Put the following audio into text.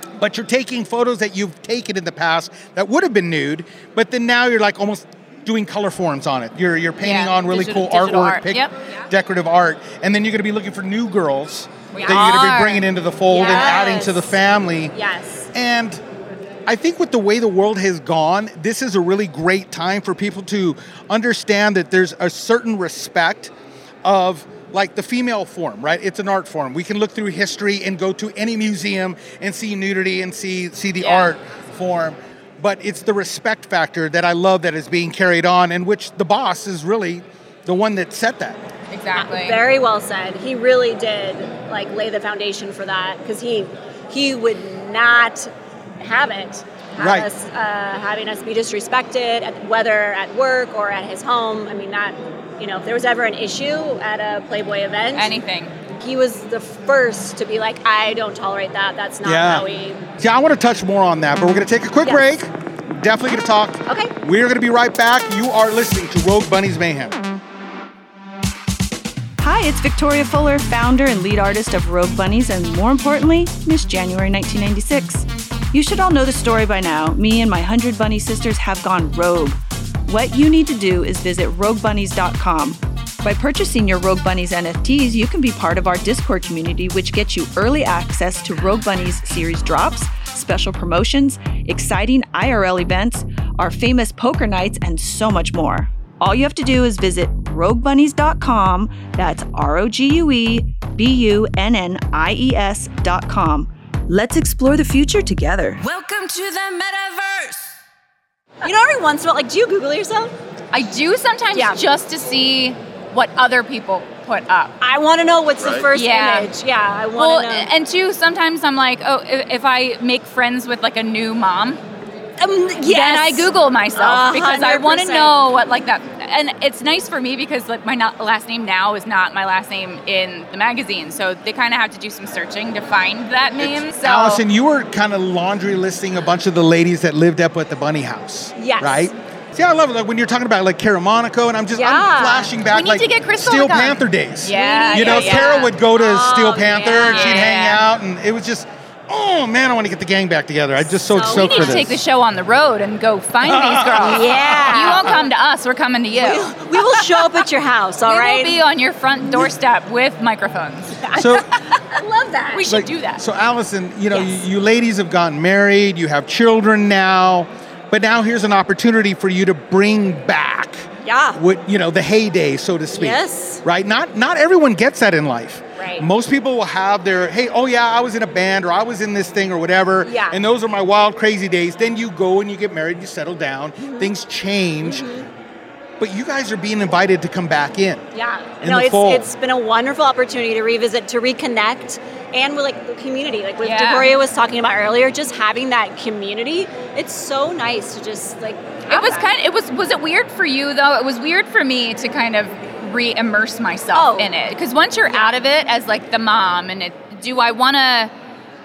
but you're taking photos that you've taken in the past that would have been nude, but then now you're like almost doing color forms on it. You're you're painting Yeah, on really digital- cool digital artwork, art. pic- Yep. decorative art, and then you're going to be looking for new girls We that you're going to are. be bringing into the fold and adding to the Yes. family. Yes. And I think with the way the world has gone, this is a really great time for people to understand that there's a certain respect of like the female form, right? It's an art form. We can look through history and go to any museum and see nudity and see see the Yeah. art form. But it's the respect factor that I love that is being carried on and which the boss is really the one that set that. exactly. Very well said. He really did like lay the foundation for that because he he would not have it. Have Right. Us, uh, having us be disrespected, at, whether at work or at his home. I mean, that, you know, if there was ever an issue at a Playboy event, Anything. he was the first to be like, I don't tolerate that. That's not how we. Yeah, I want to touch more on that, but we're going to take a quick Yes. break. Definitely going to talk. Okay. We're going to be right back. You are listening to Rogue Bunny's Mayhem. Hi, it's Victoria Fuller, founder and lead artist of Rogue Bunnies, and more importantly, Miss January 1996. You should all know the story by now. Me and my 100 Bunny sisters have gone rogue. What you need to do is visit roguebunnies.com. By purchasing your Rogue Bunnies NFTs, you can be part of our Discord community, which gets you early access to Rogue Bunnies series drops, special promotions, exciting IRL events, our famous poker nights, and so much more. All you have to do is visit roguebunnies.com. That's R O G U E B U N N I E S.com. Let's explore the future together. Welcome to the metaverse. You know, every once in a while, like, do you Google yourself? I do sometimes Yeah. just to see what other people put up. I want to know what's the first Yeah. image. Yeah, I want Well, to know. and two, sometimes I'm like, oh, if, if I make friends with like a new mom, Um, then I Google myself A because I hundred want to percent. know what like that. And it's nice for me because like my not, last name now is not my last name in the magazine, so they kind of have to do some searching to find that name. so Allison, you were kind of laundry listing a bunch of the ladies that lived up at the bunny house. Yes. Right? See, I love it. Like when you're talking about like Cara Monaco, and I'm just Yeah. I'm flashing back We need like to get Crystal Steel to come. Panther days. Yeah, You yeah, know, yeah. Cara would go to Steel Oh, Panther and she'd yeah. hang out, and it was just, oh man, I want to get the gang back together. I just so, So- we stoked need for to this. take the show on the road and go find these girls. Yeah. you won't come to us; we're coming to you. we will show up at your house, all we right? will be on your front doorstep with microphones. so I love that. We should Like, do that. So, Allison, you know, Yes. you, you ladies have gotten married, you have children now, but now here's an opportunity for you to bring back Yeah. what you know the heyday, so to speak. Yes. Right. Not not everyone gets that in life. Right. Most people will have their hey, oh yeah, I was in a band or I was in this thing or whatever. Yeah. And those are my wild, crazy days. Then you go and you get married, you settle down, Mm-hmm. things change. But you guys are being invited to come back in. yeah. in no, the it's fall. it's been a wonderful opportunity to revisit, to reconnect, and with like the community, like what Yeah. Decoria was talking about earlier, just having that community. It's so nice to just like. It was kind of, it was was it weird for you though? It was weird for me to kind of re-immerse myself Oh. in it because once you're out of it as like the mom and it, do I want to